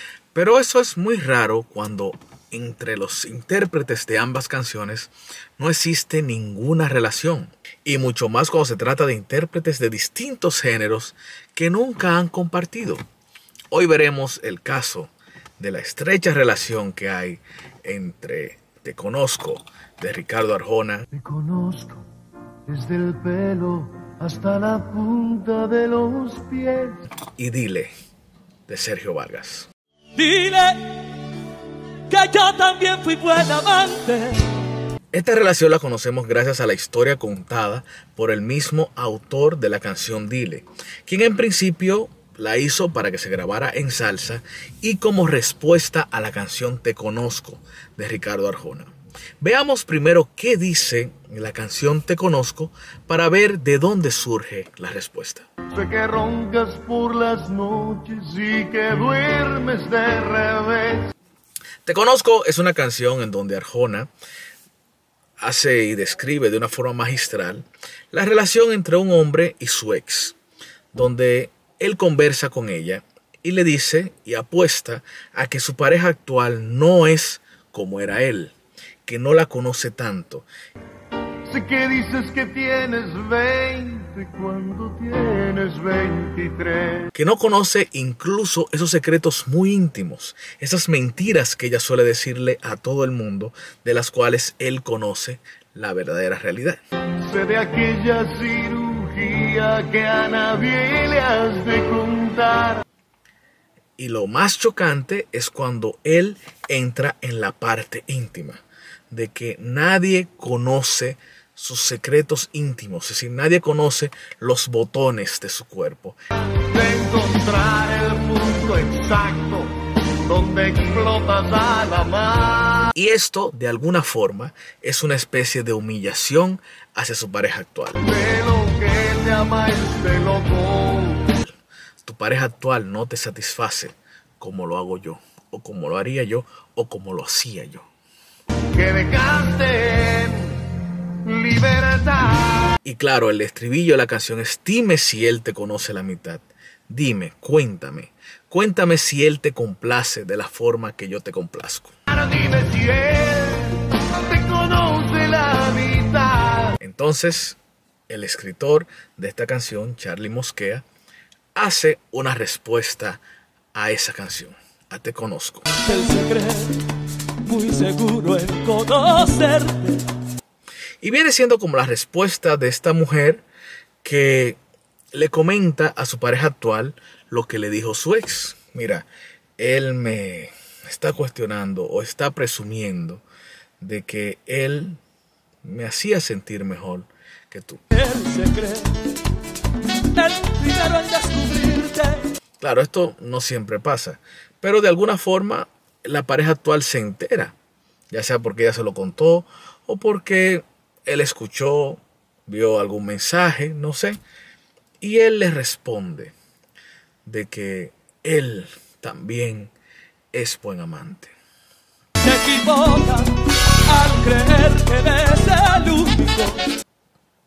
Pero eso es muy raro cuando entre los intérpretes de ambas canciones no existe ninguna relación. Y mucho más cuando se trata de intérpretes de distintos géneros que nunca han compartido. Hoy veremos el caso de la estrecha relación que hay entre Te Conozco de Ricardo Arjona. Te conozco desde el pelo hasta la punta de los pies. Y Dile de Sergio Vargas. Dile que yo también fui buen amante. Esta relación la conocemos gracias a la historia contada por el mismo autor de la canción Dile, quien en principio la hizo para que se grabara en salsa y como respuesta a la canción Te Conozco de Ricardo Arjona. Veamos primero qué dice la canción Te Conozco para ver de dónde surge la respuesta. Sé que roncas por las noches y que duermes de revés. Te Conozco es una canción en donde Arjona hace y describe de una forma magistral la relación entre un hombre y su ex, donde él conversa con ella y le dice y apuesta a que su pareja actual no es como era él, que no la conoce tanto. Sé que dices que tienes 20 cuando tienes 23. Que no conoce incluso esos secretos muy íntimos, esas mentiras que ella suele decirle a todo el mundo, de las cuales él conoce la verdadera realidad. Sé de aquella cirugía que a nadie le has de contar. Y lo más chocante es cuando él entra en la parte íntima, de que nadie conoce sus secretos íntimos, es decir, nadie conoce los botones de su cuerpo. De encontrar el punto exacto donde explotas a la mar. Y esto, de alguna forma, es una especie de humillación hacia su pareja actual. De lo que te ama este loco. Tu pareja actual no te satisface como lo hago yo, o como lo haría yo, o como lo hacía yo. Que dejaste en libertad. Y claro, el estribillo de la canción es dime si él te conoce la mitad. Dime, cuéntame. Cuéntame si él te complace de la forma que yo te complazco. Ahora dime si él te conoce la mitad. Entonces, el escritor de esta canción, Charlie Mosquea, hace una respuesta a esa canción. A Te Conozco. Él se cree muy seguro en conocerte. Y viene siendo como la respuesta de esta mujer que le comenta a su pareja actual lo que le dijo su ex. Mira, él me está cuestionando o está presumiendo de que él me hacía sentir mejor que tú. Él se cree descubrirte. Claro, esto no siempre pasa, pero de alguna forma la pareja actual se entera, ya sea porque ella se lo contó o porque él escuchó, vio algún mensaje, no sé, y él le responde de que él también es buen amante. Se equivoca al creer que eres el único.